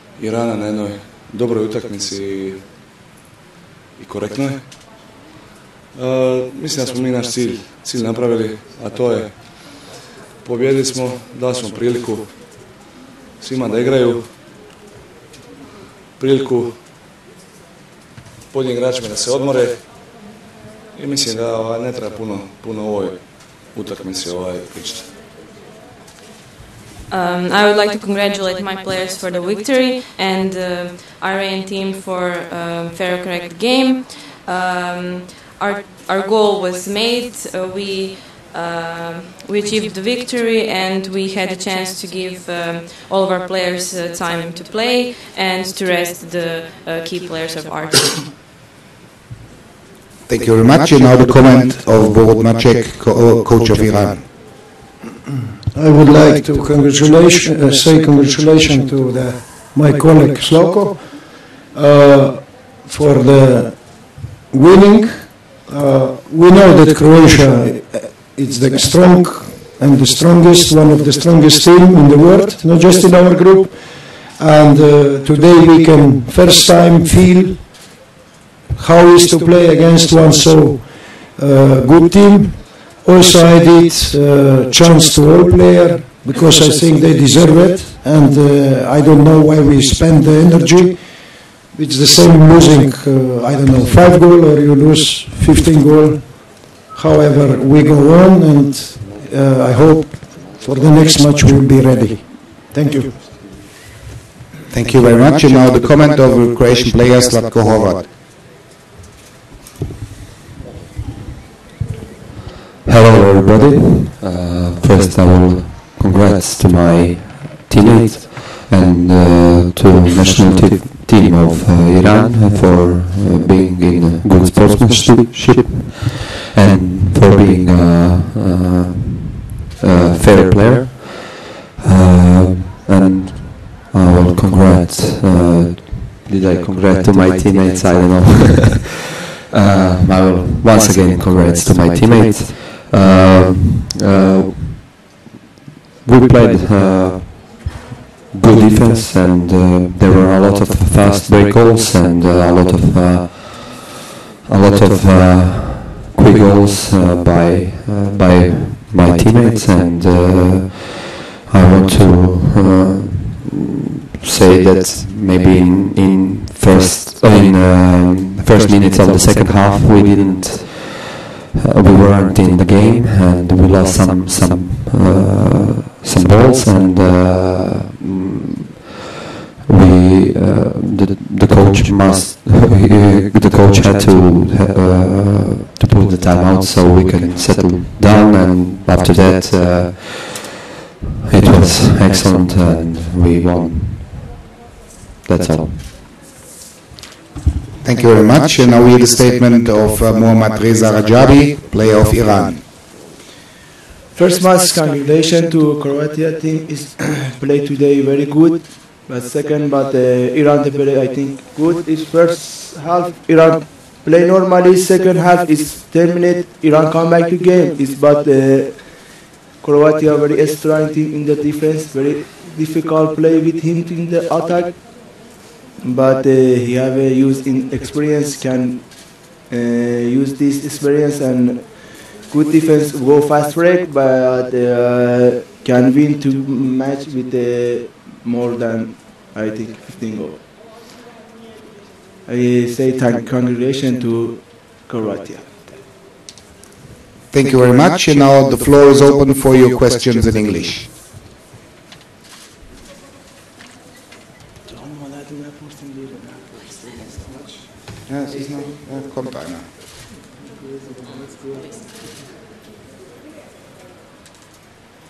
Irana na jednoj dobroj utakmici i, i korektnoj. E, mislim da smo mi naš cilj, cilj napravili, a to je pobjedili smo, dali smo priliku svima da igraju, priliku pojedinim igračima da se odmore i mislim da ovaj, ne treba puno, puno ovoj utakmici ovaj, pričati. Um, I would like to congratulate my players for the victory and uh, team for a fair correct game. Um, our, our goal was made. Uh, we uh, we achieved the victory and we had a chance to give um, all of our players uh, time to play and to rest the uh, key players of our team. Thank you very much. And now the comment of Borut Macek, uh, coach of Iran. I would like to congratulation, uh, say congratulations to the, my colleague Slavko uh, for the winning. Uh, we know that Croatia uh, is the strong and the strongest, one of the strongest team in the world, not just in our group. And uh, today we can first time feel how is to play against one so uh, good team. Also, I did uh, chance to all player because I think they deserve it, and uh, I don't know why we spend the energy. It's the same losing, I don't know, five goal or you lose 15 goal. However, we go on, and I hope for the next match we'll be ready. Thank you. Thank you very much. And now the comment of Croatian player Zlatko Horvat. Hello everybody. Uh, first I will congrats to my teammates and uh, to the national te- team of uh, Iran for uh, being in good sportsmanship and for being a, a, a fair player. Uh, and I will congrats. Uh, did I congrats to my teammates? I don't know. uh, I will once again congrats to my teammates. Um, uh, we played uh, good defense, and uh, there were a lot of fast break goals and uh, a lot of uh, a lot of uh, quick goals uh, by uh, by my teammates, and uh, I want to uh, say that maybe in, in first in um, first minutes of the second half we didn't uh, we weren't in the game and we lost some some uh, some balls and uh, mm, we uh, the, the coach must the coach had to uh, to put the timeout so we can settle down and after that uh, it was excellent and we won. That's all Thank you very much. And now we hear the statement of uh, Mohammad Reza Rajabi, player of Iran. First match, congratulations to Croatia team is played today very good. But second, but uh, Iran play I think good. Is first half Iran play normally. Second half is 10 minutes. Iran come back to game. Is but uh, Croatia very strong team in the defense. Very difficult play with him in the attack. But uh, he have a use in experience can uh, use this experience and good defense go fast break but uh, can win to match with uh, more than I think 15 goal. I say thank congratulations to Croatia. Thank you very much. And now the floor is open for your questions in English. Kommt einer.